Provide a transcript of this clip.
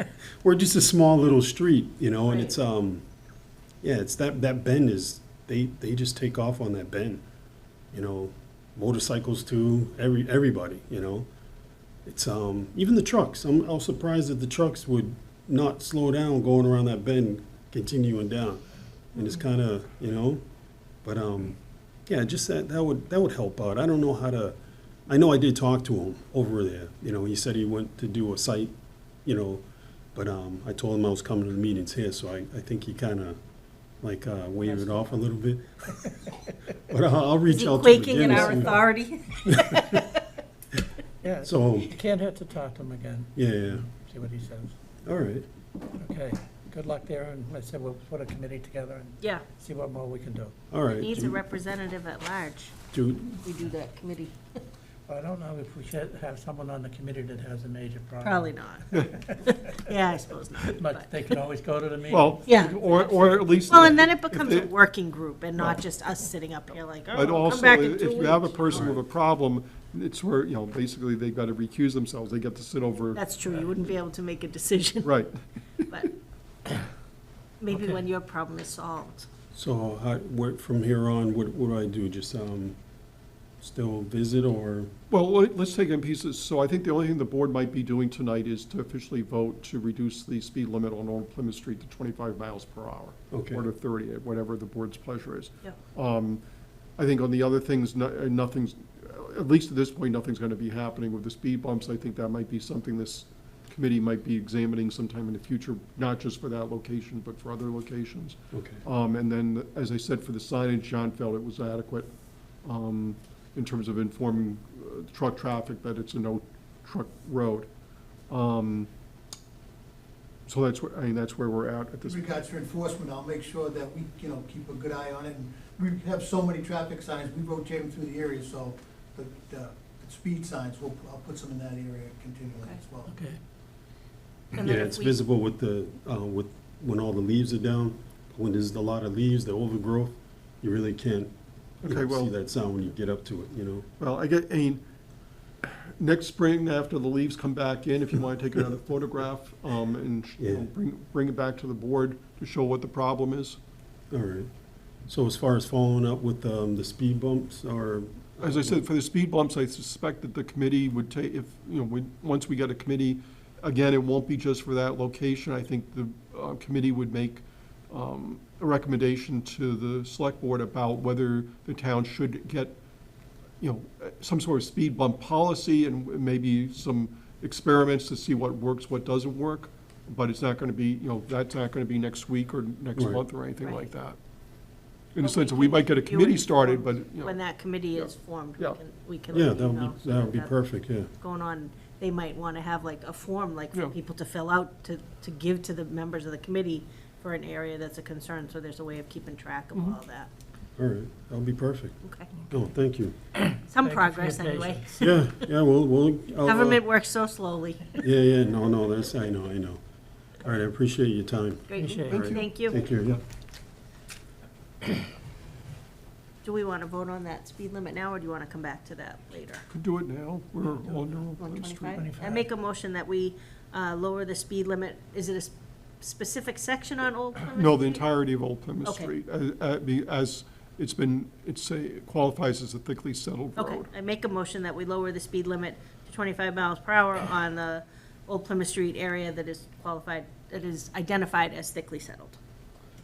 we're just a small little street, you know, and Right. it's um, yeah, it's that that bend is they they just take off on that bend, you know, motorcycles too, every everybody, you know. It's um even the trucks. I'm I was surprised that the trucks would not slow down going around that bend, continuing down, and it's kind of you know, but um, yeah, just that that would that would help out. I don't know how to. I know I did talk to him over there. You know, he said he went to do a site, you know, but um, I told him I was coming to the meetings here, so I, I think he kind of like uh, waved it off a little bit. but I'll, I'll reach Is he out to quaking him in again our and see- authority? Yeah, So it can't hurt to talk to him again, yeah, yeah, see what he says. all right. Okay, good luck there, and like I said, we'll put a committee together and Yeah, see what more we can do. All right. needs a Do- representative at large. do- We do that committee. I don't know if we should have someone on the committee that has a major problem. Probably not. Yeah, I suppose not. But but- they can always go to the meeting. Well, Yeah. or, or at least. Well, and then it if- if becomes a they- working group and not just us sitting up here like, But oh, come also, back in if two you have a weeks. person with a problem, it's where, you know, basically they've got to recuse themselves. They get to sit over, That's true, you wouldn't be able to make a decision, right. but maybe Okay. when your problem is solved. So how, what, from here on, what, what do I do? Just um, still visit or Well, let- let's take it in pieces. So I think the only thing the board might be doing tonight is to officially vote to reduce the speed limit on Old Plymouth Street to 25 miles per hour. Okay. Or to 30, whatever the board's pleasure is. Yep. Um, I think on the other things, no- uh, nothing's, at least at this point, nothing's going to be happening with the speed bumps. I think that might be something this committee might be examining sometime in the future, not just for that location, but for other locations. okay, Um, and then, as I said, for the signage, John felt it was adequate, um, in terms of informing uh, truck traffic that it's a no truck road. Um, so that's where, I mean, that's where we're at at In this. regards to enforcement, I'll make sure that we, you know, keep a good eye on it. And We have so many traffic signs, we rotate them through the area, so the, the speed signs, we'll, I'll put some in that area continually as well. Okay, And yeah, then if it's we- visible with the uh, with when all the leaves are down. When there's a lot of leaves, the overgrowth, you really can't you Okay, know, well- see that sound when you get up to it. You know. Well, I get, I mean, next spring, after the leaves come back in, if you want to take another photograph, um, and, you know, Yeah. bring, bring it back to the board to show what the problem is. All right. So as far as following up with um, the speed bumps or As I said, for the speed bumps, I suspect that the committee would take, if, you know, when, once we get a committee, again, it won't be just for that location. I think the uh, committee would make um, a recommendation to the select board about whether the town should get, you know, some sort of speed bump policy and maybe some experiments to see what works, what doesn't work. But it's not going to be, you know, that's not going to be next week or next Right. month or anything like Right. that. In a sense, we might get a committee started, but, you know. When that committee is Yeah. formed, we Yeah. can, we can. yeah, let that you would know be so that would be that's perfect. Yeah. Going on, they might want to have like a form, like Yeah. for people to fill out, to, to give to the members of the committee for an area that's a concern, so there's a way of keeping track Mm-hmm. of all that. All right. That would be perfect. Okay, Oh, thank you. some Thank you for your progress anyway. Yeah, yeah. We'll we'll. I'll, uh, Government works so slowly. Yeah, yeah. No, no. That's I know. I know. All right. I appreciate your time. Great, Appreciate it. All right. thank you. Take care. Yeah. Do we want to vote on that speed limit now, or do you want to come back to that later? Could do it now, we're on One Old Plymouth Street. twenty-five? I 25. make a motion that we uh, lower the speed limit. Is it a s- specific section on Old Plymouth? No, the Street? entirety of Old Plymouth Okay. Street, as- uh, be- as it's been, it's a, qualifies as a thickly settled Okay, road. I make a motion that we lower the speed limit to 25 miles per hour on the Old Plymouth Street area that is qualified, that is identified as thickly settled.